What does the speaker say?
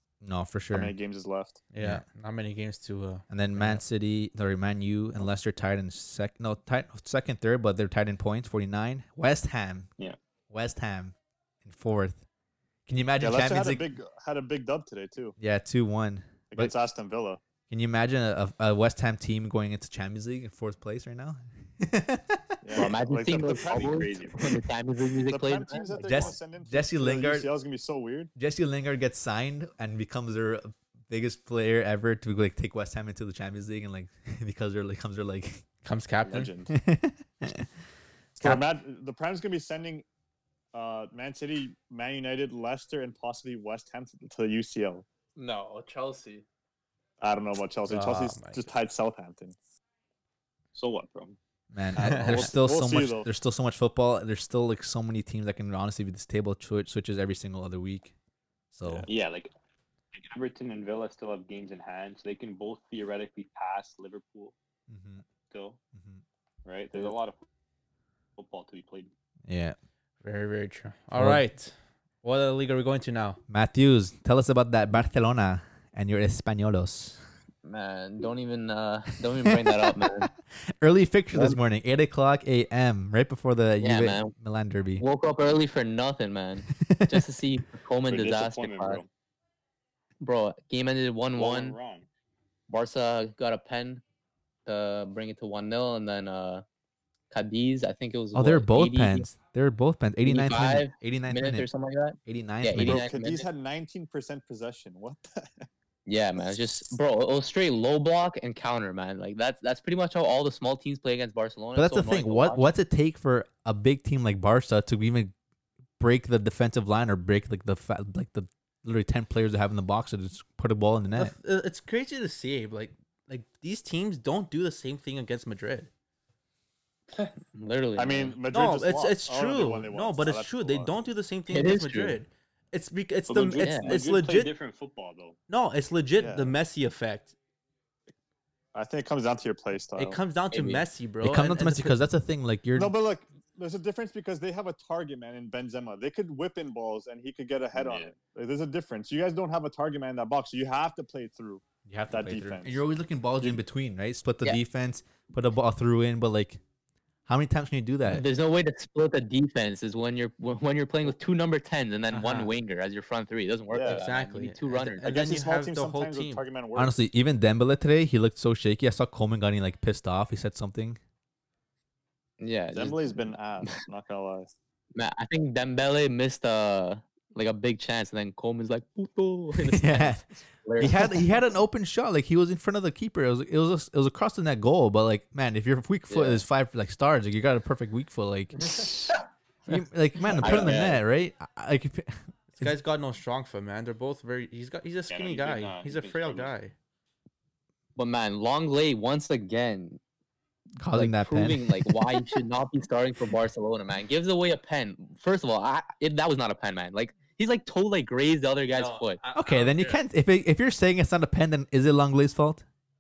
No, for how sure. many games is left. yeah, yeah. Not many games to. Uh, And then Yeah. Man City, sorry, Man U and Leicester tied in second, no, tied second, third, but they're tied in points, forty nine. West Ham, Yeah. West Ham in fourth. Can you Yeah, imagine Leicester had Champions a League? big had a big dub today too yeah, two one. against Aston Villa. Can you imagine a, a West Ham team going into Champions League in fourth place right now? Yeah, Bro, imagine like, the- seeing the those Prem- Prem- bubbles Crazy, bro. when the Champions League music the played. Prem teams that they're Jess- gonna send in. for Jesse the Lingard- UCL is gonna be so weird. Jesse Lingard gets signed and becomes their biggest player ever to like take West Ham into the Champions League and like because they're like comes their like comes captain. Legend. So Cap- Matt, the Prem's gonna be sending uh, Man City, Man United, Leicester, and possibly West Ham to the UCL. no Chelsea. I don't know about Chelsea. Oh, Chelsea's my just tied Southampton. so what, bro? Man, I- I- I there's will- still we'll so see, much. though. There's still so much football. There's still like so many teams that can honestly be this table twi- switches every single other week. So Yeah, like, like Everton and Villa still have games in hand, so they can both theoretically pass Liverpool mhm, still, mhm. right? There's a lot of football to be played. yeah, Very very true. All Well- right, What other league are we going to now? Matthews, tell us about that Barcelona and your Españolos. man, don't even uh, don't even bring that up, man. Early fixture this morning, eight o'clock a.m. Right before the Yeah, Juve man. Milan derby. Woke up early for nothing, man. Just to see Coleman For disaster, disappointment, bro. bro. bro. Game ended one What went one. wrong. Barca got a pen to bring it to one 0 and then uh, Cadiz, I think it was. Oh, they were what, both 80 pens. They were both pens. 89th minute. 89th minutes or minute. something like that. 89th Yeah, minute. Bro, 89th Cadiz had 19% possession. What the? Yeah, man. It's just bro, it was straight low block and counter, man. Like that's that's pretty much how all the small teams play against Barcelona. But It's that's so the annoying thing. to What watch. what's it take for a big team like Barca to even break the defensive line or break like the fa- like the literally ten players they have in the box to just put a ball in the net? That's- uh, It's crazy to see. Like, like these teams don't do the same thing against Madrid. literally? I man. mean, Madrid No, just it's lost. it's I don't know if they true. won, they no, lost. but So it's that's true. a They lot. don't do the same thing It against is true. Madrid. It's because it's But the Madrid- it's yeah. it's Madrid play legit. different football though. No, it's legit. Yeah. The Messi effect. I think it comes down to your play style. It comes down to Maybe. Messi, bro. it and- comes down to and Messi the- because that's the thing. Like you're No, but look, there's a difference because they have a target man in Benzema. They could whip in balls and he could get ahead on Yeah. it. Like, there's a difference. You guys don't have a target man in that box. You have to play through. you have to that play through. defense. And you're always looking balls in between, right? Split the Yeah. defense, put a ball through in, but like, how many times can you do that? there's no way to split the defense. Is when you're when when you're playing with two number tens and then one Uh-huh. winger as your front three. It doesn't work. Yeah. like that, man. Exactly. You need two And the- runners. and- then Against you a small have team, the whole sometimes team. the target man works. Honestly, even Dembele today, he looked so shaky. I saw Coleman getting like pissed off. He said something. yeah, just- Dembele's been ass. Not gonna lie. man, I think Dembele missed uh like a big chance, and then Coleman's like, "Puto," in the Yeah. stands. Hilarious. He had he had an open shot, like he was in front of the keeper. It was it was it was across the net goal, but like man, if your weak foot Yeah. is five like stars, like you got a perfect weak foot, like you- like man, I put it in don't the know. net, right? I- I, like if- This guy's got no strong foot, man. They're both very. He's got. He's a no, skinny he did guy. not. He's He a did frail struggle. guy. But man, Longley once again causing like, that pen. proving like why you should not be starting for Barcelona, man. Gives away a pen. First of all, I, it, that was not a pen, man. Like he's like totally like, grazed the other guy's No, foot. I- I okay, don't then you care. can't. If it, if you're saying it's not a pen, then is it Longley's fault?